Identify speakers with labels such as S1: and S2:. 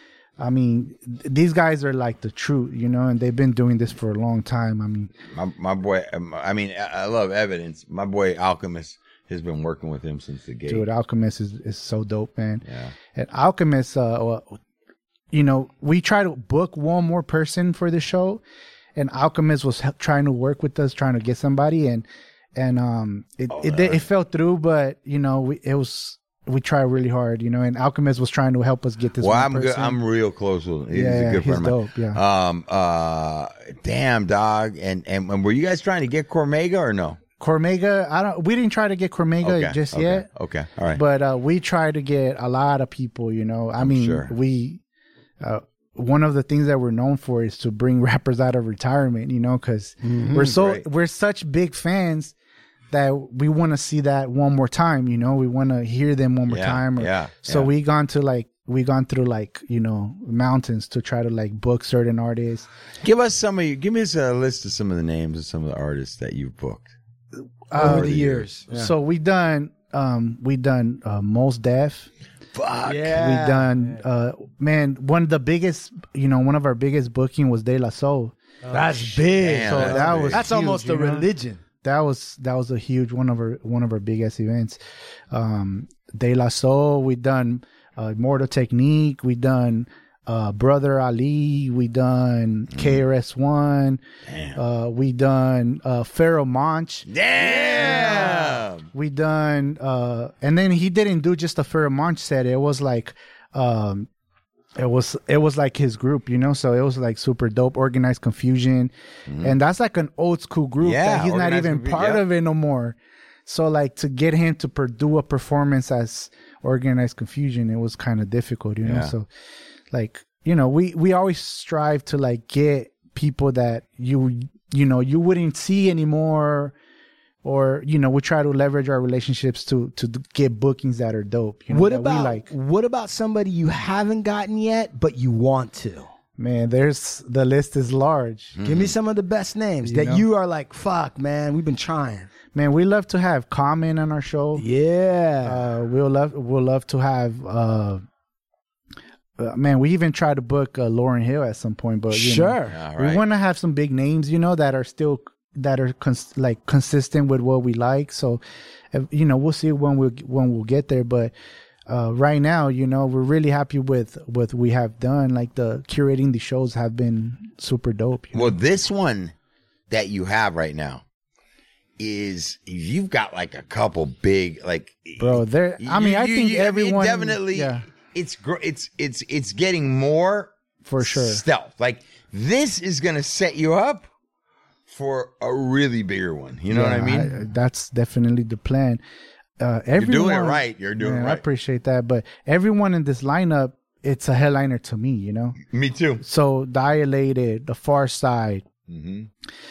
S1: I mean, th- these guys are like the truth, you know, and they've been doing this for a long time. I mean,
S2: My, my boy, um, I mean, I I love evidence. My boy Alchemist has been working with him since the gate.
S1: dude, Alchemist is, is so dope, man.
S2: Yeah.
S1: And Alchemist, uh, well, you know, we try to book one more person for the show, and Alchemist was he- trying to work with us, trying to get somebody, and and um, it
S2: Oh,
S1: it, did- it fell through, but you know, we it was we tried really hard, you know, and Alchemist was trying to help us get this.
S2: Well,
S1: one
S2: I'm good.
S1: person.
S2: I'm real close with him. He's
S1: Yeah,
S2: a
S1: yeah,
S2: good
S1: he's
S2: friend of mine.
S1: dope,
S2: Um, uh, damn dog. And, and and were you guys trying to get Cormega or no?
S1: Cormega. I don't. We didn't try to get Cormega
S2: Okay,
S1: just
S2: okay,
S1: yet.
S2: okay. All right.
S1: But uh, we try to get a lot of people. You know, I mean,
S2: sure.
S1: we. Uh, one of the things that we're known for is to bring rappers out of retirement. You know, because we're so
S2: Mm-hmm. Right.
S1: we're such big fans that we want to see that one more time. You know, we want to hear them one more
S2: Yeah,
S1: time. or-
S2: yeah,
S1: So
S2: yeah.
S1: we gone to like we gone through like you know mountains to try to like book certain artists.
S2: Give us some of you. Give me a list of some of the names of some of the artists that you've booked.
S3: Over the years. Yeah.
S1: So we done um we done uh, most deaf.
S2: Fuck.
S1: we done uh man one of the biggest you know one of our biggest booking was de la soul
S4: Oh,
S3: That's
S1: big
S2: Damn,
S1: so
S2: that's
S1: that
S2: big.
S1: was
S2: That's
S1: huge,
S3: almost
S1: you
S3: a
S1: know?
S3: religion.
S1: that was that was a huge one of our one of our biggest events um de la soul we done uh mortal technique we done uh brother ali we done krs1 uh we done uh pharaoh monch
S2: Damn.
S1: we done uh and then he didn't do just a fair month set it was like um it was it was like his group you know so it was like super dope organized confusion and that's like an old school
S2: Mm-hmm.
S1: group
S2: Yeah,
S1: that he's not
S2: Organized
S1: even
S2: Confu-
S1: part
S2: yeah.
S1: of it no more so like to get him to per- do a performance as organized confusion it was kind of difficult you know
S2: Yeah.
S1: so like you know we we always strive to like get people that you you know you wouldn't see anymore or you know we try to leverage our relationships to to d- get bookings that are dope you know
S3: What
S1: that
S3: about
S1: we like
S3: what about somebody you haven't gotten yet, but you want to?
S1: man there's the list is large
S4: Mm-hmm.
S3: Give me some of the best names that
S1: Mm-hmm. know?
S3: you are like, fuck, man, we've been trying.
S1: man we love to have comment on our show
S3: Yeah.
S1: uh we'll love we'll love to have uh uh, man, we even tried to book uh, Lauren Hill at some point, but you know,
S3: sure.
S2: All
S1: we
S2: right.
S1: want to have some big names you know that are still that are cons- like consistent with what we like so if- you know we'll see when we when we'll get there but uh, right now you know we're really happy with what we have done like the curating the shows have been super dope you know?
S2: Well, this one that you have right now is you've got like a couple big like
S1: bro there i mean
S2: you-
S1: i
S2: you-
S1: think
S2: you-
S1: everyone
S2: definitely
S1: yeah
S2: it's gr- it's it's it's getting more
S1: for sure
S2: stealth. Like this is gonna set you up for a really bigger one. You know what I
S1: Yeah, uh,
S2: mean?
S1: that's definitely the plan. Uh,
S2: You're
S1: everyone,
S2: doing it right. You're doing
S1: man,
S2: it
S1: I
S2: right.
S1: appreciate that, but everyone in this lineup, it's a headliner to me. You know,
S2: Me too.
S1: so dilated, the far side.
S2: Mm-hmm.